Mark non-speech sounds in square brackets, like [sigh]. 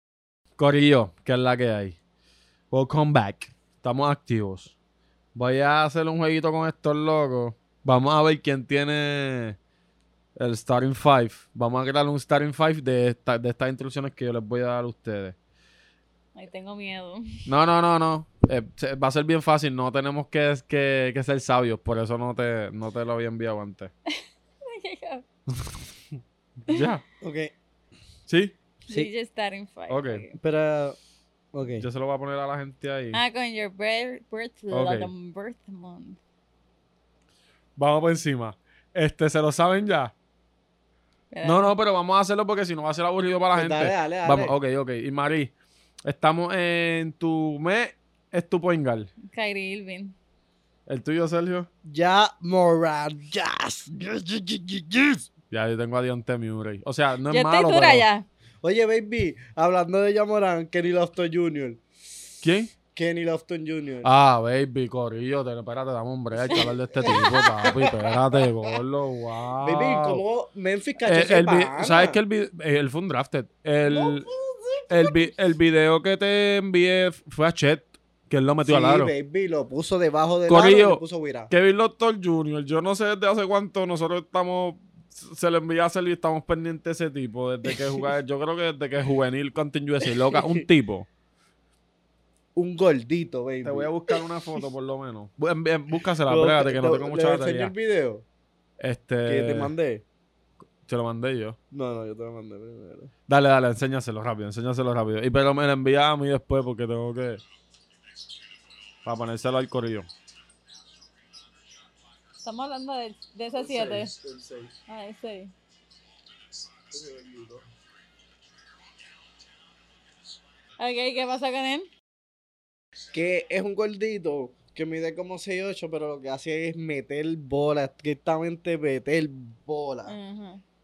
Corillo, que es la que hay. Welcome back. Estamos activos. Voy a hacer un jueguito con estos locos. Vamos a ver quién tiene el starting five. Vamos a crear un starting five de, esta- de estas instrucciones que yo les voy a dar a ustedes. Ay, tengo miedo. [laughs] No, no, no, no. Eh, se- va a ser bien fácil. No tenemos que, que- que ser sabios. Por eso no te, no te lo había enviado antes. ¿Ya? Ok, ¿Sí? Sí. DJ starting fight. Ok. pero. Ok. Yo se lo voy a poner a la gente ahí. Ah, con your birth, birth, Ok. birth month. Vamos por encima. Este, ¿se lo saben ya? Espera. No, no, pero vamos a hacerlo porque si no va a ser aburrido para la Pues gente. Dale, dale, dale. Vamos, ok, ok. Y Mari, estamos en tu mes, es tu point guard. Kyrie Irving. El tuyo, Sergio. Ya, Moran. Yes. Yes, yes, yes, yes, yes. Ya, yo tengo a Dionte Murray. O sea, no es Yo estoy malo, dura pero- ya. Oye, baby, hablando de ya Moran, Kenny Lofton Jr. ¿Quién? Kenny Lofton Jr. Ah, baby, corillo, te, espérate, dame un break, chaval de este tipo, papi, espérate, gordo, wow. Baby, ¿cómo Memphis cachó Eh, ese el vi- pana? ¿Sabes que el video, él fue un drafted? El, el, vi- el video que te envié f- fue a Chet, que él lo metió sí, al aro. baby, lo puso debajo del Corillo. aro y lo puso Wira. Kevin Lottor Jr., yo no sé desde hace cuánto nosotros estamos, se le envía a Sergio y estamos pendientes de ese tipo, desde que [laughs] jugaba, yo creo que desde que juvenil continúe así, loca, un tipo. Un gordito, baby. Te voy a buscar una foto por lo menos. Bu- en- en- Búscasela, Lo- espérate, que no lo- tengo mucha ¿Le enseñé el batería. video que te Este, mandé? te lo mandé yo. No, no, yo te lo mandé primero. Dale, dale, enséñaselo rápido, enséñaselo rápido. Y pero me lo envía a mí después porque tengo que. Para ponérselo al corrillo. Estamos hablando de, de ese 7. Ah, ese. Ok, ¿qué pasa con él? Que es un gordito que mide como 6'8", pero lo que hace es meter bola, estrictamente meter bola. Ajá.